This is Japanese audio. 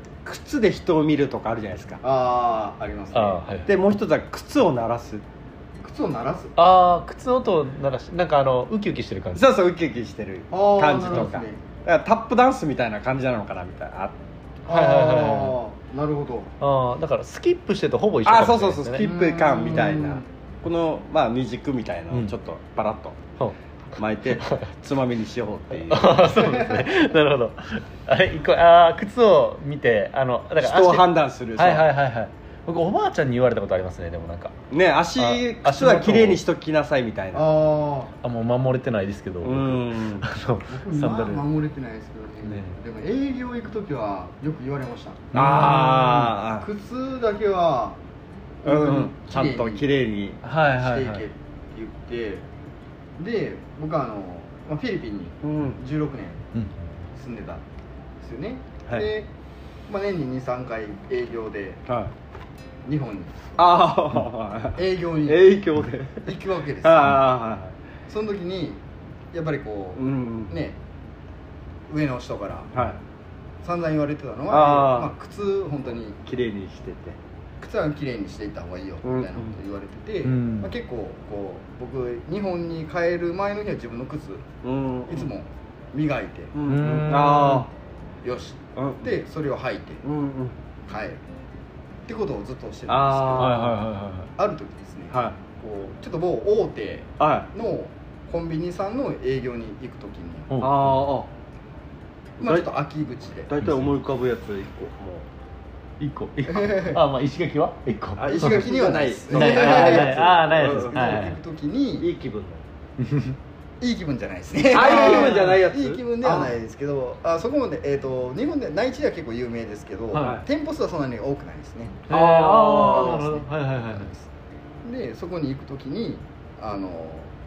靴で人を見るとかあるじゃないですかああありますあねあはいでもう一つは靴を鳴らす靴を鳴らすあー靴の音を鳴らしなんかあのウキウキしてる感じそうそうウキウキしてるあー感じとか鳴らすねだからタップダンスみたいな感じなのかなみたいなあはいはいはいはいああなるほどああだからスキップしてとほぼ一緒あかそうもしそうれないそうスですねキップ感みたいなうんこの、まあ、二軸みたいなのうをんちょっとパラッとそう巻いてつまみにしよう っていうああそうですね なるほどあれ一個ああ靴を見てあのだから人を判断するはいはいそはいはい僕おばあちゃんに言われたことありますねでもなんかうね足あ靴は綺麗にしときなさいみたいなああもう守れてないですけどう僕んあのあ僕サン今ダル守れてないですけどねねでも営業行く時はよく言われましたあー靴だけはあうんちゃんと綺麗麗にはいにはしていいけはいって言ってで僕はあのまあフィリピンにうん16年うん住んでたんですよね、はいで、まあ、年に23回営業ではい日本にああ営業に行影響でくわけですよあその時にやっぱりこあう、うんね上の人からは散々言われてたあのーは、まあ、靴本当にい綺麗にしてて靴は綺麗にしていった方がいいよみたいなこと言われてて、うんまあ、結構こう僕日本に帰る前の日は自分の靴うんいつも磨いて、うんうんあよしあうんでそれを履いてうんうん帰るってことをずっとしてるんですけどあーはいはあいはいはいる時ですね、はこうちょっと某大手いはいのコンビニさんの営業に行く時に、うんああまあ、ちょっと秋口で大体思い浮かぶやつ一個も一個一個あまあ石垣は一個ああ石石垣にはないないないないないあーないやつですうんはい行く時にいい気分いい気分じゃないですねあいい気分じゃないやついい気分ではないですけどあそこまで、えー、と日本で内地では結構有名ですけど、はい店舗数はそんなに多くないですねああーあーなるほどはいはいはいでそこに行く時にあの